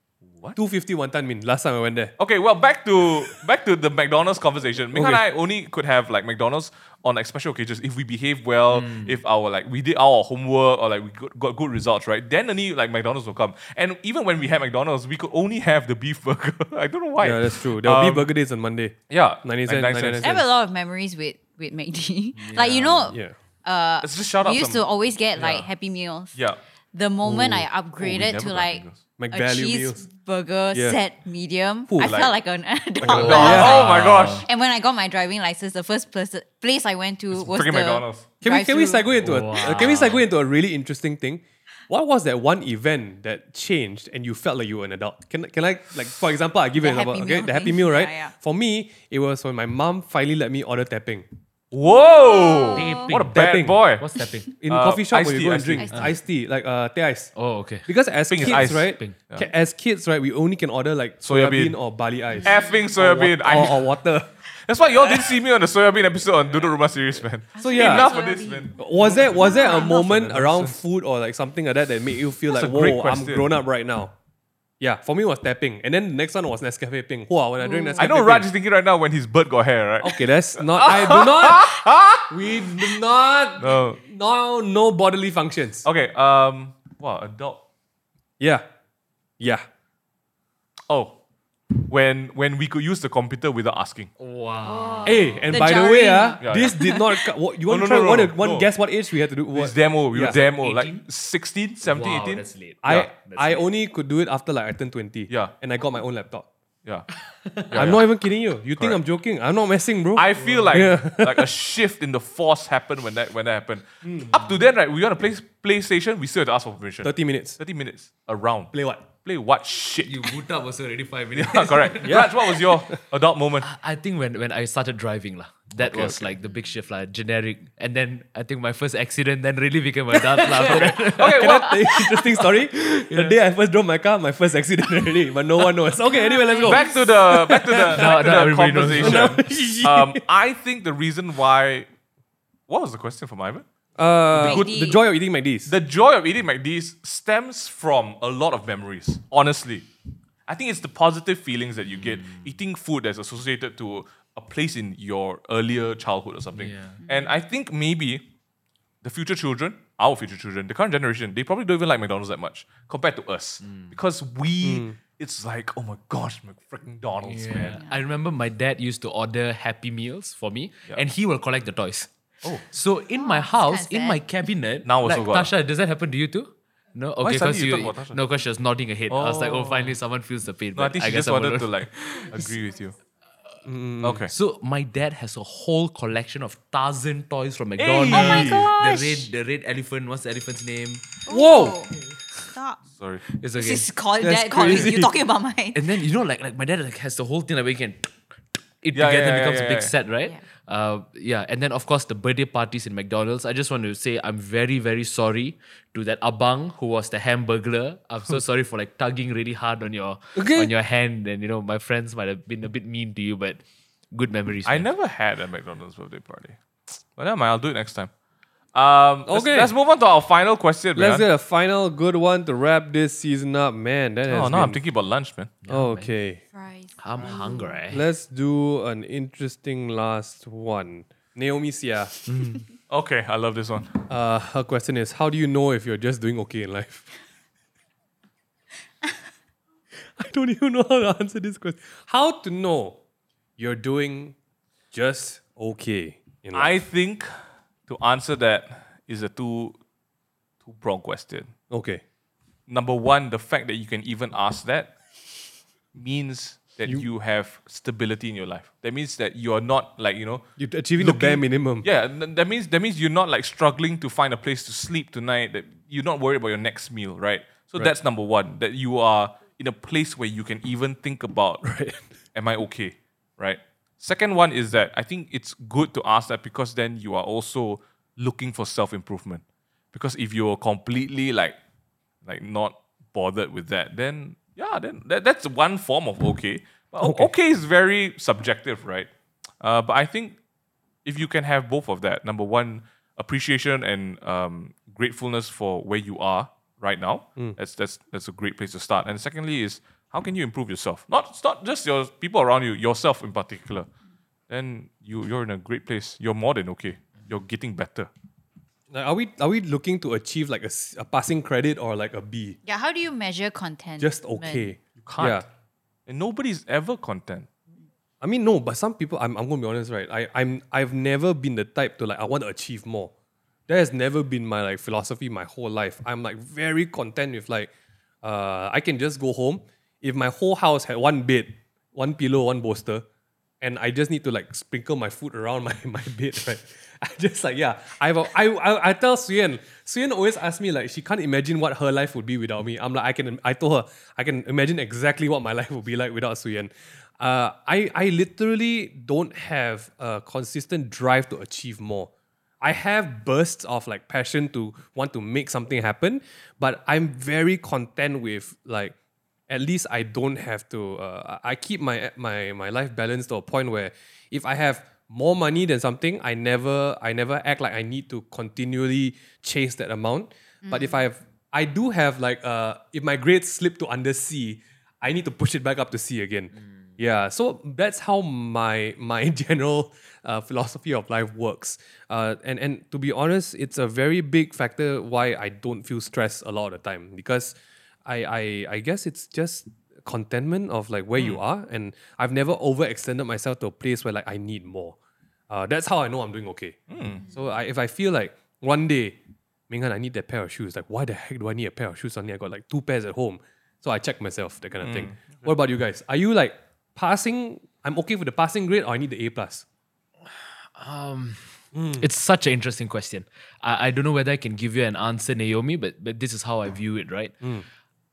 What? Two fifty wonton min. Last time I went there. Okay, well, back to back to the McDonald's conversation. Ming and I Okay. only could have like McDonald's on like special occasions if we behave well, Hmm. if our like we did our homework or like we got, got good results, right? Then only like McDonald's will come. And even when we had McDonald's, we could only have the beef burger. I don't know why. Yeah, that's true. There will Um, be burger days on Monday. Yeah, 90 cent, 99 I have a lot of memories with with McD. like you know, Yeah. Let's just shout out. we used some, to always get like Yeah. Happy Meals. yeah. The moment I we upgraded never Oh, to got like Happy a McValue meals. cheeseburger Yeah. set medium, Ooh, I like- felt like an adult. Oh, my gosh! And when I got my driving license, the first place, place I went to was the Freaking McDonald's. Can we can we drive-thru. segue into a uh, can we segue into a really interesting thing? What was that one event that changed and you felt like you were an adult? Can, can I like for example I give you an The Happy example. Okay, Meal the Happy thing. Meal, right? Yeah, yeah. For me, it was when my mom finally let me order tapping Whoa! Tapping. What a bad Tapping. boy. What's tapping? in Uh, coffee shop iced where you tea, go and iced tea. drink Iced iced tea, like uh, teh ice. Oh, okay. Because as Pink is kids, ice. right? Pink, ca- As kids, right, we only can order like soya, Soya bean. bean. or barley ice. Effing or, soya wa- bean. or, I, or water. that's why y'all didn't see me on the soya bean episode on Doodle Ruma series, man. So yeah, Enough Soya of this, bean. man. was there was there a moment around food or like something like that that made you feel That's like a great whoa, I'm question. grown up right now? Yeah, for me it was tapping, and then the next one was Nescafe Pink. Wow, when I drink Nescafe Mm. I know Pink- Raj is thinking right now when his bird got hair, right? Okay, that's not. I do not. we do not. No. No, no bodily functions. Okay. Um. Wow. Adult. Yeah, yeah. Oh. When when we could use the computer without asking. Oh. Wow. Hey, and The by the way, jarring. ah, Yeah, Oh, this did not. co- What, you want no, to try? no, no, want to no. want No. guess what age we had to do? It's What, demo. We Yeah. were demo. Like 18? 16, 17, wow, 18. that's late. I Yeah. That's I late. only could do it after like I turned twenty. Yeah. and I got my own laptop. Yeah. I'm yeah. not even kidding you. You think Correct. I'm joking? I'm not messing, bro. I feel like Yeah. like a shift in the force happened when that when that happened. Hmm. Up to then, right? We want to play PlayStation. We still have to ask for permission. Thirty minutes. Thirty minutes around. Play what? Play what shit? You boot up also already five minutes. Yeah, correct. Raj, what was your adult moment? I think when, when I started driving, lah, that was like the big shift, like generic. And then I think my first accident then really became a dad. lah. from then. Okay. Can well, I tell you interesting story? The day I first drove my car, my first accident already, but no one knows. Okay, anyway, let's go. back to the back to the, back to now the everybody knows. conversation. um, I think the reason why. What was the question from Ivan? Uh, Good- the joy of eating McD's. The joy of eating McD's stems from a lot of memories, honestly. I think it's the positive feelings that you get Hmm. eating food that's associated to a place in your earlier childhood or something. Yeah. And I think maybe the future children, our future children, the current generation, they probably don't even like McDonald's that much compared to us. Hmm. Because we, it's like, oh my gosh, McDonald's, man. I remember my dad used to order Happy Meals for me, Yeah. and he will collect the toys. Oh. So in my house, kinda in sad. my cabinet, Now also like, got. Tasha, does that happen to you too? No, okay, suddenly because you you, talk about Tasha? no, because she was nodding her head. I was like, oh, finally someone feels the pain. No, I but think she guess just I'm wanted alone. to like agree with you. Okay. So my dad has a whole collection of Tarzan toys from McDonald's. Oh my gosh. The red, the red elephant. What's the elephant's name? Whoa! Stop. Sorry. It's okay. This is called That's that calling. crazy. You're talking about my and then you know, like like my dad like has the whole thing like where you can it Yeah, together yeah, yeah, becomes yeah, a big yeah. set, right? Yeah. Yeah. Uh, yeah, and then of course the birthday parties in McDonald's. I just want to say I'm very very sorry to that abang who was the hamburglar. I'm so sorry for like tugging really hard on your Okay. on your hand, and you know my friends might have been a bit mean to you, but good memories. I man. never had a McDonald's birthday party. But never mind, I'll do it next time. Um, okay. Let's, Okay. let's move on to our final question, Let's man. get a final good one to wrap this season up, man. That has Oh, no, I'm been- thinking about lunch, man. Okay, fries. I'm hungry. let's do an interesting last one. Naomi Sia, Okay, I love this one. uh, her question is: How do you know if you're just doing okay in life? I don't even know how to answer this question. How to know you're doing just okay in life? I think to answer that is a two two prong question. okay. Number one, the fact that you can even ask that means that you, have stability in your life. That means that you are not like, you know, You're achieving the Looking- bare minimum. yeah, th- that means that means you're not like struggling to find a place to sleep tonight. That you're not worried about your next meal, right? So that's number one. That you are in a place where you can even think about, am I okay, right? Second one is that I think it's good to ask that because then you are also looking for self improvement. Because if you're completely like, like not bothered with that, then yeah, then that, that's one form of okay. But okay. is very subjective, right? Uh, but I think if you can have both of that, number one, appreciation and um, gratefulness for where you are right now. That's that's that's a great place to start. And secondly, is how can you improve yourself? Not it's not just your people around you, yourself in particular. Then you you're in a great place. You're more than okay. You're getting better. Like, are we are we looking to achieve like a, s- a passing credit or like a B? Yeah, how do you measure content? Just okay. You can't. Yeah. And nobody's ever content. I mean, no, but some people, I'm, I'm gonna be honest, right? I, I'm, I've never been the type to like, I want to achieve more. That has never been my like philosophy my whole life. I'm like very content with like, uh, I can just go home. If my whole house had one bed, one pillow, one bolster, and I just need to like sprinkle my food around my, my bed, right? I just like, yeah. I've, I, I, I tell Suyen, Suyen always asks me like, she can't imagine what her life would be without me. I'm like, I can, I told her, I can imagine exactly what my life would be like without Suyen. Uh, I, I literally don't have a consistent drive to achieve more. I have bursts of like passion to want to make something happen, but I'm very content with like at least I don't have to. Uh, I I keep my my my life balanced to a point where if I have more money than something, I never I never act like I need to continually chase that amount. But if I have, I do have like uh, if my grades slip to under C, I need to push it back up to C again. Yeah, so that's how my my general uh, philosophy of life works. Uh, and and to be honest, it's a very big factor why I don't feel stressed a lot of the time because I I, I guess it's just contentment of like where you are, and I've never overextended myself to a place where like I need more. Uh, that's how I know I'm doing okay. So I, if I feel like one day, Minghan, I need that pair of shoes. Like, why the heck do I need a pair of shoes? Suddenly I got like two pairs at home. So I check myself, that kind of thing. What about you guys? Are you like passing? I'm okay with the passing grade, or I need the A plus. It's such an interesting question. I, I don't know whether I can give you an answer, Naomi, but, but this is how I view it, right?